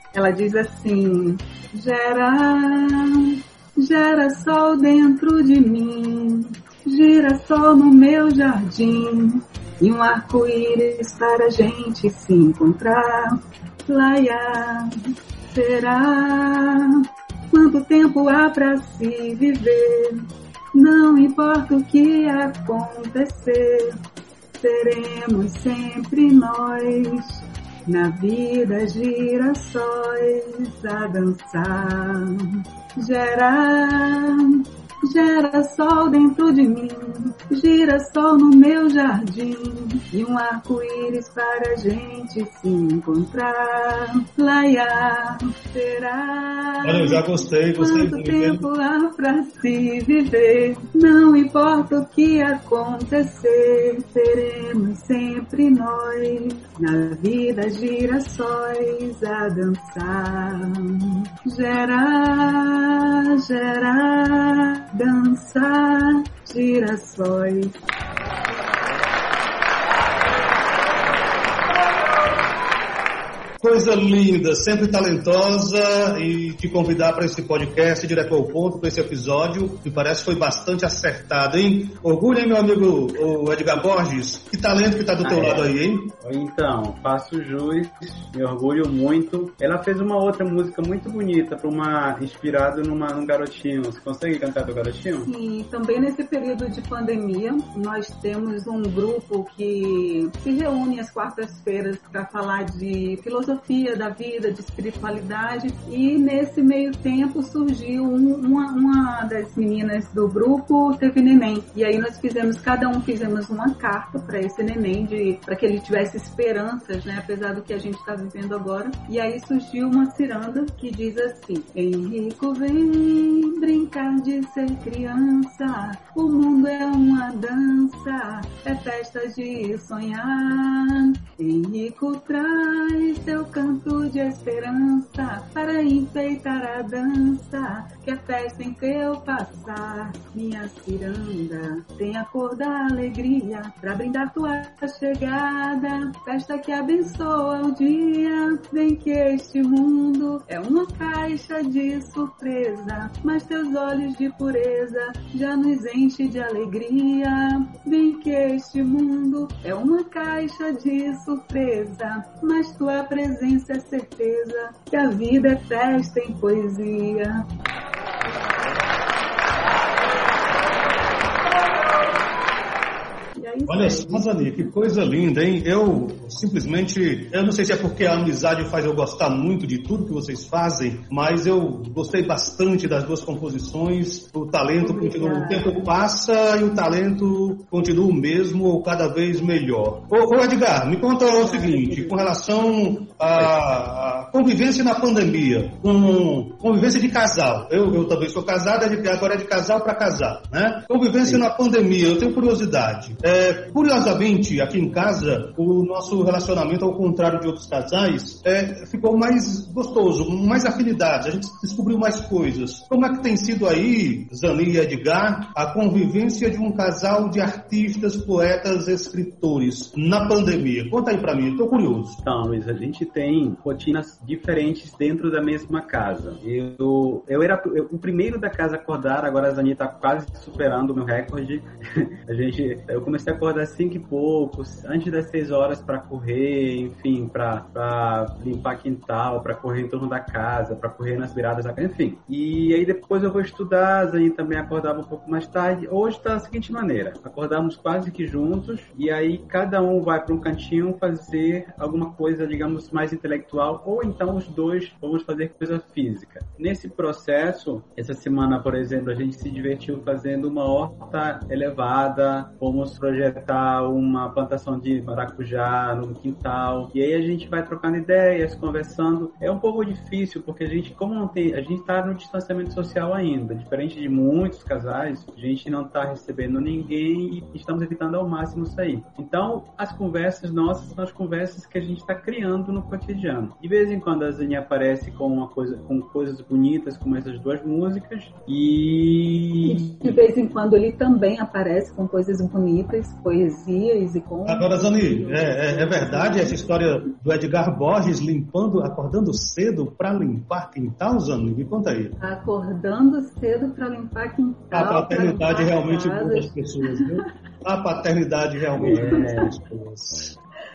Ela diz assim... Gera, gera sol dentro de mim, gira sol no meu jardim, e um arco-íris para a gente se encontrar. Laia, será? Quanto tempo há para se viver? Não importa o que acontecer, seremos sempre nós. Na vida girassóis a dançar, gerar Gera sol dentro de mim, gira sol no meu jardim e um arco-íris para a gente se encontrar. Laia, será? Olha, eu já gostei, gostei Quanto tempo há pra se viver? Não importa o que acontecer, seremos sempre nós na vida girassóis a dançar. Gera, gera dançar girassóis. Coisa linda, sempre talentosa e te convidar para esse podcast direto ao ponto, para esse episódio, me parece que foi bastante acertado, hein? Orgulho, hein, meu amigo o Edgar Borges? Que talento que está do ah, teu é. lado aí, hein? Então, faço jus, me orgulho muito. Ela fez uma outra música muito bonita, para uma inspirado numa, num garotinho. Você consegue cantar do garotinho? Sim, também nesse período de pandemia, nós temos um grupo que se reúne às quartas-feiras para falar de filosofia filosofia da vida, de espiritualidade. E nesse meio tempo surgiu um, uma, uma das meninas do grupo teve neném. E aí nós fizemos, cada um fizemos uma carta para esse neném, para que ele tivesse esperanças, né? Apesar do que a gente está vivendo agora. E aí surgiu uma ciranda que diz assim: Henrico, vem brincar de ser criança. O mundo é uma dança, é festa de sonhar. Henrico traz seu canto de esperança para enfeitar a dança, que é festa em que eu passar. Minha ciranda tem a cor da alegria para brindar tua chegada, festa que abençoa o dia. Vem que este mundo é uma caixa de surpresa, mas teus olhos de pureza já nos enche de alegria. Vem que este mundo é uma caixa de surpresa, mas tua presença é certeza que a vida é festa em poesia. Olha só, Zani, que coisa linda, hein? Eu simplesmente, eu não sei se é porque a amizade faz eu gostar muito de tudo que vocês fazem, mas eu gostei bastante das duas composições. O talento continua, o tempo passa e o talento continua o mesmo ou cada vez melhor. Ô, ô Edgar, me conta o seguinte, com relação à convivência na pandemia, com convivência de casal. Eu, eu também sou casado, agora é de casal para casal, né? Convivência Sim. na pandemia, eu tenho curiosidade. É, curiosamente, aqui em casa, o nosso relacionamento, ao contrário de outros casais, é, ficou mais gostoso, mais afinidade, a gente descobriu mais coisas. Como é que tem sido aí, Zani e Edgar, a convivência de um casal de artistas, poetas, escritores na pandemia? Conta aí pra mim, eu tô curioso. Então, Luiz, a gente tem rotinas diferentes dentro da mesma casa. Eu, eu era eu, o primeiro da casa a acordar, agora a Zani tá quase superando o meu recorde. a gente, eu comecei a acordar cinco e poucos, antes das seis horas para correr, enfim, para limpar quintal, para correr em torno da casa, para correr nas viradas da casa, enfim. E aí depois eu vou estudar, aí também acordava um pouco mais tarde. Hoje está da seguinte maneira: acordamos quase que juntos e aí cada um vai para um cantinho fazer alguma coisa, digamos, mais intelectual, ou então os dois vamos fazer coisa física. Nesse processo, essa semana, por exemplo, a gente se divertiu fazendo uma horta elevada, fomos projetar uma plantação de maracujá no quintal. E aí a gente vai trocando ideias, conversando. É um pouco difícil porque a gente, como não tem, a gente está no distanciamento social ainda, diferente de muitos casais, a gente não está recebendo ninguém e estamos evitando ao máximo sair. Então, as conversas nossas são as conversas que a gente está criando no cotidiano. De vez em quando a Zane aparece com uma coisa, com coisas bonitas como essas duas músicas e de vez em quando ele também aparece com coisas bonitas poesias e contos. Agora, Zani, é, é, é, verdade essa história do Edgar Borges limpando, acordando cedo para limpar quintal, Zani? Me conta aí. Acordando cedo para limpar quintal. A paternidade realmente muda as pessoas, viu? A paternidade realmente muda é. as pessoas.